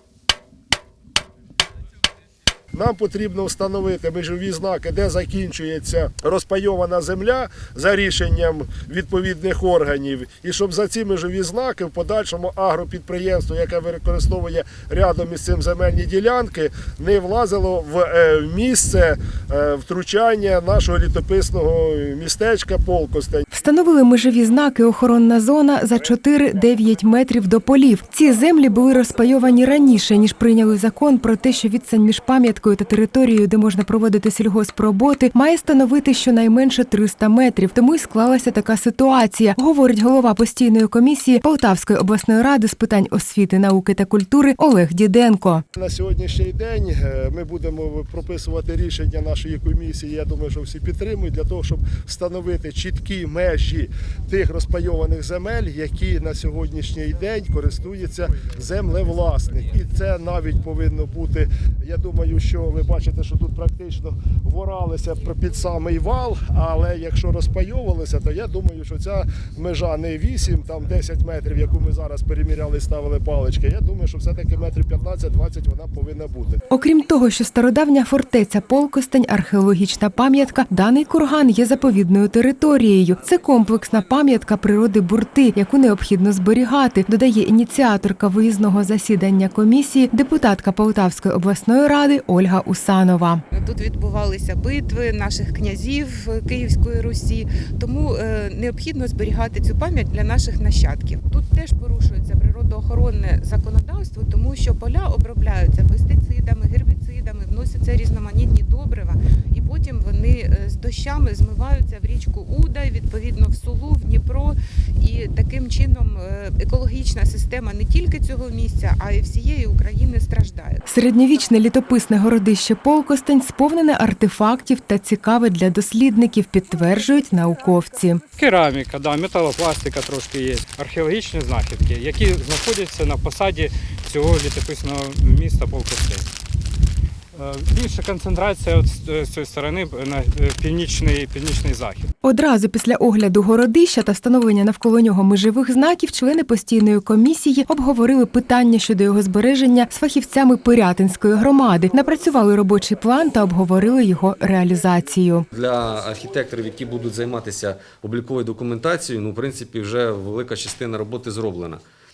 Нам потрібно встановити межові знаки, де закінчується розпайована земля за рішенням відповідних органів, і щоб за ці межові знаки в подальшому агропідприємство, яке використовує рядом із цим земельні ділянки, не влазило в е, місце е, втручання нашого літописного містечка Полкостень. Встановили межові знаки охоронна зона за 4-9 метрів до полів. Ці землі були розпайовані раніше, ніж прийняли закон про те, що відстань між пам'яткою та територією, де можна проводити сільгоспроботи, має становити щонайменше 300 метрів. Тому й склалася така ситуація, говорить голова постійної комісії Полтавської обласної ради з питань освіти, науки та культури Олег Діденко. На сьогоднішній день е, ми будемо прописувати рішення нашої комісії. Я думаю, що всі підтримують для того, щоб встановити чіткі межі тих розпайованих земель, які на сьогоднішній день користується землевласник. І це навіть повинно бути. Я думаю, що ви бачите, що тут практично воралися під самий вал. Але якщо розпайовувалися, то я думаю, що ця межа не 8, там 10 метрів, яку ми зараз переміряли, ставили палички. Я думаю, що все-таки метрів 15-20 вона повинна бути. Окрім того, що стародавня фортеця Полкостень, археологічна пам'ятка, даний курган є заповідною територією. Це комплексна пам'ятка природи бурти, яку необхідно зберігати, додає ініціаторка виїзного засідання комісії, депутатка Полтавської обласної ради Ольга Усанова. Тут відбувалися битви наших князів Київської Русі, тому е, необхідно зберігати цю пам'ять для наших нащадків. Тут теж порушується природоохоронне законодавство, тому що поля обробляються пестицидами, гербіцидами, вносяться різноманітні добрива, потім вони е, з дощами змиваються в річку Удай, відповідно в Сулу, в Дніпро. І таким чином е, екологічна система не тільки цього місця, а й всієї України страждає. Середньовічне літописне городище Полкостень сповнене артефактів та цікаве для дослідників, підтверджують науковці. Кераміка, да, металопластика трошки є, археологічні знахідки, які знаходяться на посаді цього літописного міста Полкостей. Е, Більша концентрація от з з цієї сторони на е, північний, північний захід. Одразу після огляду городища та встановлення навколо нього межових знаків члени постійної комісії обговорили питання щодо його збереження з фахівцями Пирятинської громади, напрацювали робочий план та обговорили його реалізацію. Для архітекторів, які будуть займатися обліковою документацією, ну, в принципі, вже велика частина роботи зроблена.